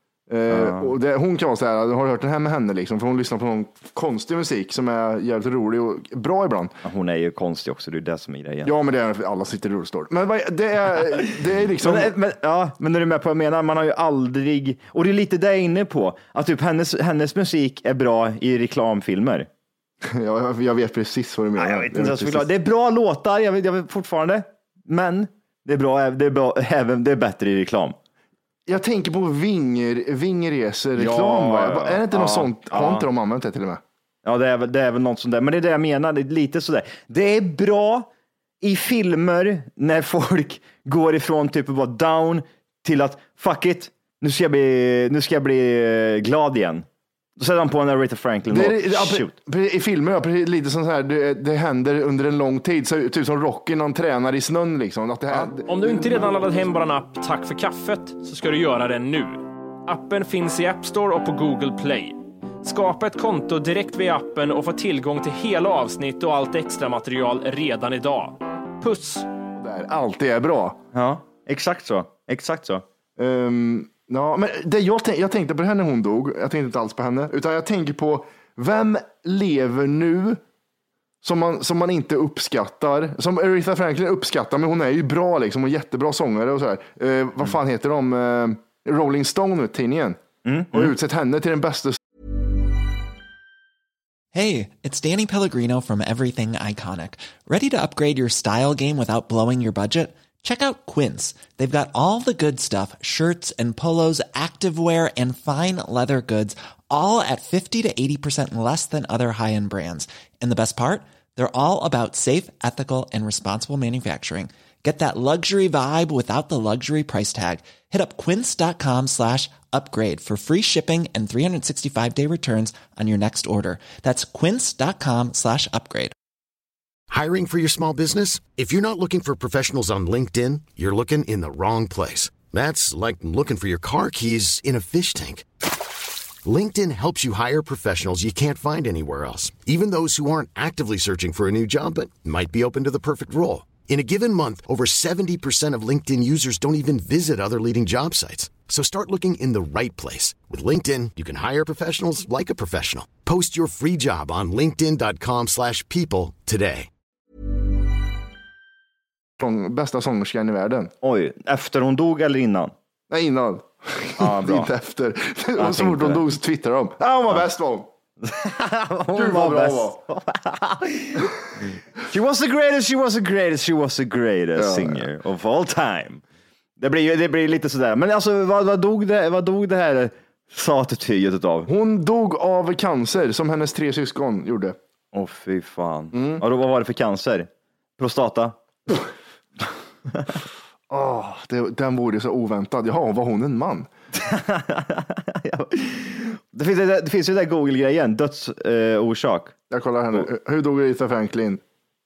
Eh, och det, hon kan vara så här, har du hört den här med henne liksom? För hon lyssnar på någon konstig musik som är jävligt rolig och bra ibland. Ja, Hon är ju konstig också, det är det som är grejen. Ja, men det är alla sitter i rullstol. Men det är, det är liksom... Men, men, ja, men när du är med på vad jag menar, man har ju aldrig, och det är lite det jag är inne på, att typ hennes, hennes musik är bra i reklamfilmer. jag, jag vet precis vad du menar. Nej, jag vet inte vet ens precis. förklara. Det är bra låtar, jag vet, jag vet fortfarande, men det är bra, det är bra, även, det är bättre i reklam. Jag tänker på Vinger. Ja, va? ja, Är det inte ja, något sånt? Har ja. inte de använt det till och med? Ja, det är, väl- det är väl något sånt där, men det är det jag menar, det är lite sådär. Det är bra i filmer när folk går ifrån typ att vara down till att fuck it, nu ska jag bli, nu ska jag bli eh, glad igen. Då sätter han på en Aretha Franklin Det är, ja, Shoot. pre- I filmer, ja, precis, lite som så här, det, det händer under en lång tid. Så, typ som Rocky, någon tränar i snön. Liksom. Att det här, Om du inte redan laddat hem vår app Tack för kaffet så ska du göra det nu. Appen finns i App Store och på Google Play. Skapa ett konto direkt via appen och få tillgång till hela avsnitt och allt extra material redan idag. Puss! där alltid är bra. Ja, exakt så. Exakt så. Ehm, ja, men det jag, tänk, jag tänkte på det här när hon dog. Jag tänkte inte alls på henne. Utan jag tänker på vem lever nu som man, som man inte uppskattar. Som Aretha Franklin uppskattar, men hon är ju bra liksom. Och jättebra sångare och sådär. Eh, vad fan heter de? Eh, Rolling Stone, tidningen. Och utsett henne till den bästa Hey, it's Danny Pellegrino from Everything Iconic. Ready to upgrade your style game without blowing your budget? Check out Quince. They've got all the good stuff shirts and polos, activewear, and fine leather goods, all at 50 to 80% less than other high end brands. And the best part? They're all about safe, ethical, and responsible manufacturing. Get that luxury vibe without the luxury price tag. Hit up quince.com slash upgrade for free shipping and 365 day returns on your next order. That's quince.com slash upgrade. Hiring for your small business? If you're not looking for professionals on LinkedIn, you're looking in the wrong place. That's like looking for your car keys in a fish tank. LinkedIn helps you hire professionals you can't find anywhere else, even those who aren't actively searching for a new job but might be open to the perfect role. In a given month, over 70% of LinkedIn users don't even visit other leading job sites. So start looking in the right place. With LinkedIn, you can hire professionals like a professional. Post your free job on linkedin.com/people slash people today. Sång, bästa sångerskan i världen. Oj, efter hon dog eller innan? Nej, innan. Ja, bra. inte efter. Jag och så fort hon dog så twittrade de. Ja, hon var bäst var hon. Hon Gud vad bra hon var. She was the greatest, she was the greatest, she was the greatest Ja, singer of all time. Det blir, det blir lite sådär. Men alltså vad, vad, dog, det, vad dog det här satetyget utav? Hon dog av cancer som hennes tre syskon gjorde. Åh fy fan. Mm. Ja, då, vad var det för cancer? Prostata? Åh, det, den vore så oväntad. Jaha, var hon en man? Det finns, det, det finns ju den där Google-grejen, dödsorsak. Eh. Jag kollar här nu. Hur dog Aretha Franklin?